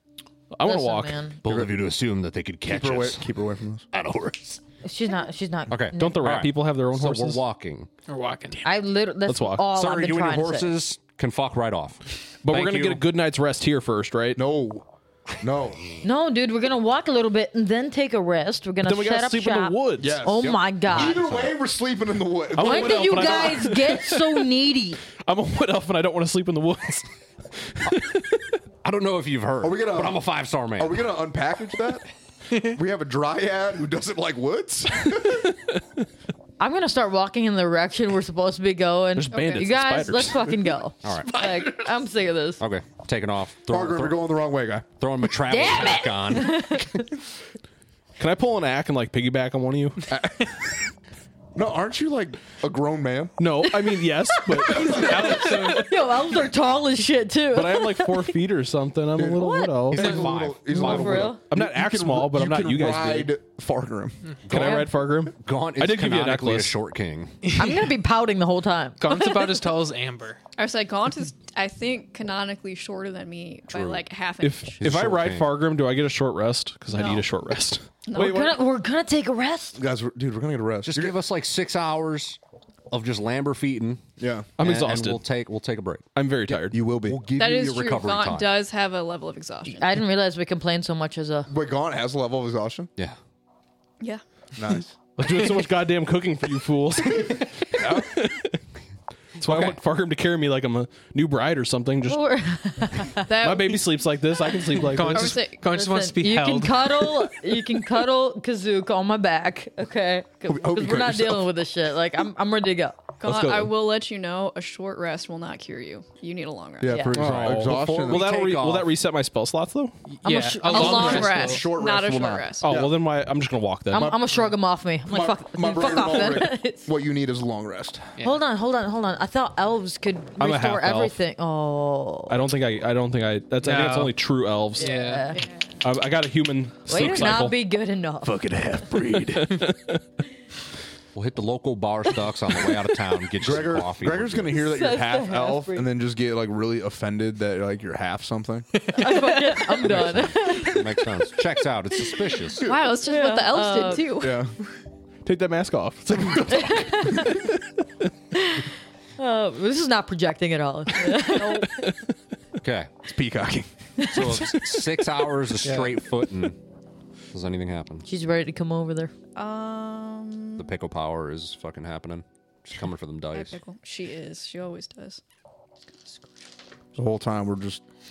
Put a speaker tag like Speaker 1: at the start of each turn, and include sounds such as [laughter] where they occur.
Speaker 1: I want to
Speaker 2: Listen,
Speaker 1: walk.
Speaker 2: man.
Speaker 3: Bold of you to assume that they could catch
Speaker 4: Keep her away.
Speaker 3: [laughs] us
Speaker 4: Keep her away from us.
Speaker 3: at a horse.
Speaker 2: She's not. She's not.
Speaker 3: Okay,
Speaker 1: Don't the rat
Speaker 3: Alright.
Speaker 1: people have their own
Speaker 3: So
Speaker 1: horses?
Speaker 3: we're walking.
Speaker 5: Or [laughs] walking.
Speaker 2: I literally. That's
Speaker 1: Let's walk.
Speaker 2: All I've
Speaker 3: Sir,
Speaker 2: been
Speaker 3: you and
Speaker 2: trying
Speaker 3: your
Speaker 2: to say.
Speaker 3: horses can fuck right off.
Speaker 1: But we're
Speaker 3: Thank
Speaker 1: going to
Speaker 3: you.
Speaker 1: get a good night's rest here first, right?
Speaker 4: No, no.
Speaker 2: No, dude, we're gonna walk a little bit and then take a rest. We're gonna
Speaker 1: Then we
Speaker 2: set
Speaker 1: got to
Speaker 2: up
Speaker 1: sleep
Speaker 2: shop.
Speaker 1: in the woods.
Speaker 4: Yes.
Speaker 2: Oh
Speaker 4: Yep.
Speaker 2: my god!
Speaker 4: Either way, we're sleeping in the woods.
Speaker 1: I'm a
Speaker 2: When
Speaker 1: wood
Speaker 2: did
Speaker 1: elf
Speaker 2: you
Speaker 1: and I don't-
Speaker 2: guys get so needy?
Speaker 1: I'm a wood elf and I don't want to sleep in the woods.
Speaker 3: I don't know if you've heard,
Speaker 4: Are we gonna-
Speaker 3: but I'm a five star man.
Speaker 4: [laughs] Are we gonna unpackage that? we have a dryad who doesn't like [laughs] woods.
Speaker 2: I'm gonna start walking in the direction we're supposed to be going.
Speaker 1: There's bandits
Speaker 2: You
Speaker 1: and
Speaker 2: guys,
Speaker 1: spiders.
Speaker 2: let's
Speaker 1: [laughs]
Speaker 2: fucking go. All
Speaker 3: right.
Speaker 2: like, I'm sick of this.
Speaker 3: okay, taking off. Throwing,
Speaker 4: Parker, we're
Speaker 3: throw,
Speaker 4: going the wrong way, guy.
Speaker 3: throwing my travel
Speaker 2: Damn
Speaker 3: back
Speaker 2: [laughs]
Speaker 3: on.
Speaker 1: Can I pull an act and like piggyback on one of you?
Speaker 4: No, aren't you like a grown man?
Speaker 1: No, I mean, yes, but,
Speaker 2: Yo, elves are tall as shit too.
Speaker 1: but I'm like four feet or something. I'm a little
Speaker 2: What?
Speaker 1: wood elf.
Speaker 3: He's like
Speaker 4: a
Speaker 3: five.
Speaker 4: little- he's a
Speaker 3: Five.
Speaker 4: little
Speaker 2: For real?
Speaker 1: I'm not act small, but I'm not you guys.
Speaker 4: Ride
Speaker 1: big.
Speaker 4: Fargrim.
Speaker 1: Can I
Speaker 2: Gaunt-
Speaker 1: ride Fargrim?
Speaker 3: Gaunt is
Speaker 1: I did give you a
Speaker 3: canonically
Speaker 1: necklace.
Speaker 3: short king.
Speaker 2: I'm gonna be pouting the whole time.
Speaker 5: Gaunt's about as tall as Amber.
Speaker 6: I was like, Gaunt is, I think, canonically shorter than me by like half an
Speaker 1: If
Speaker 6: inch.
Speaker 1: if I
Speaker 3: short
Speaker 1: ride
Speaker 3: king.
Speaker 1: Fargrim, do I get a short rest? Because I
Speaker 6: No.
Speaker 1: need a short rest.
Speaker 2: we're, gonna, we're gonna take a rest.
Speaker 4: Guys, we're, dude, we're gonna get a rest.
Speaker 3: Just give us like six hours of just Lamberfeeting.
Speaker 4: yeah,
Speaker 1: I'm
Speaker 3: and-
Speaker 1: exhausted.
Speaker 3: And we'll take we'll take a break.
Speaker 1: I'm very tired.
Speaker 4: you will be.
Speaker 3: We'll give
Speaker 6: That
Speaker 3: you
Speaker 6: is
Speaker 3: your
Speaker 6: true.
Speaker 3: recovery
Speaker 6: Gaunt
Speaker 3: time.
Speaker 6: does have a level of exhaustion.
Speaker 2: I didn't realize we complained so much
Speaker 1: [laughs]
Speaker 2: as a.
Speaker 4: Wait, Gaunt has a level of exhaustion.
Speaker 3: Yeah.
Speaker 6: yeah.
Speaker 4: Nice.
Speaker 1: I'm doing so much goddamn cooking for you fools. That's why I want Fargrim to carry me like I'm a new bride or something. Just
Speaker 2: We're-
Speaker 6: That,
Speaker 1: my baby sleeps like this. I can sleep like
Speaker 5: Gaunt
Speaker 1: this.
Speaker 5: just,
Speaker 6: I would say-
Speaker 5: Gaunt just wants to
Speaker 2: Listen,
Speaker 5: be
Speaker 2: you
Speaker 5: held.
Speaker 1: [laughs]
Speaker 2: can cuddle. You can cuddle Kazook on my back, okay? Because
Speaker 4: hope you
Speaker 2: we're
Speaker 4: cut
Speaker 2: not
Speaker 4: yourself.
Speaker 2: dealing with this shit. Like I'm, I'm ready to go.
Speaker 6: Gaunt,
Speaker 1: go
Speaker 6: I
Speaker 1: then.
Speaker 6: will let you know a short rest will not cure you. You need a long rest.
Speaker 4: [laughs] Yeah,
Speaker 2: Yeah.
Speaker 4: for exa-
Speaker 1: Oh.
Speaker 4: exhaustion.
Speaker 1: Will that
Speaker 3: Take
Speaker 1: re- will
Speaker 3: off.
Speaker 1: that reset my spell slots though?
Speaker 2: I'm
Speaker 5: yeah,
Speaker 2: a sh-
Speaker 5: a
Speaker 2: a
Speaker 6: A
Speaker 5: long,
Speaker 6: long
Speaker 5: rest.
Speaker 6: rest,
Speaker 5: will-
Speaker 4: Short rest
Speaker 6: not a
Speaker 4: will
Speaker 6: short
Speaker 4: not.
Speaker 6: rest.
Speaker 1: Oh well, then why? I'm just gonna walk then.
Speaker 2: I'm, I'm gonna shrug him off me. I'm like, fuck,
Speaker 4: my
Speaker 2: fuck
Speaker 4: brain
Speaker 2: off then.
Speaker 4: already- what you need is a long rest.
Speaker 2: Hold on, hold on, hold on. I thought elves could
Speaker 1: I'm a
Speaker 2: restore
Speaker 1: half elf.
Speaker 2: everything. Oh,
Speaker 1: I don't think I. I don't think I. That's. I think it's
Speaker 5: No.
Speaker 1: only true elves.
Speaker 5: [laughs] Yeah.
Speaker 1: Uh, I, I got a human
Speaker 2: way
Speaker 1: sleep
Speaker 2: to
Speaker 1: cycle.
Speaker 2: not be good enough.
Speaker 3: Fucking half breed. We'll hit the local bar stocks on the way out of town. Get you
Speaker 4: Gregor,
Speaker 3: some coffee.
Speaker 4: Gregor's gonna hear that
Speaker 2: Says
Speaker 4: you're
Speaker 2: the
Speaker 4: half elf
Speaker 2: half-breed.
Speaker 4: and then just get like really offended that like you're
Speaker 1: [laughs]
Speaker 4: half something.
Speaker 2: I'm done.
Speaker 3: hear. Makes sense. Checks out. It's
Speaker 6: [laughs]
Speaker 3: suspicious.
Speaker 6: Wow, it's just what the elves did too.
Speaker 4: yeah.
Speaker 1: Take that mask off. It's like,
Speaker 2: Uh, this is not projecting
Speaker 1: [laughs]
Speaker 2: at all.
Speaker 3: Okay.
Speaker 4: It's peacocking.
Speaker 3: So it's six hours of straight footing. Does anything happen?
Speaker 2: She's ready to come over there.
Speaker 6: Um,
Speaker 3: The pickle power is fucking happening. She's coming for them
Speaker 6: I
Speaker 3: dice.
Speaker 6: pickle. She is. She always does.
Speaker 4: The whole time we're just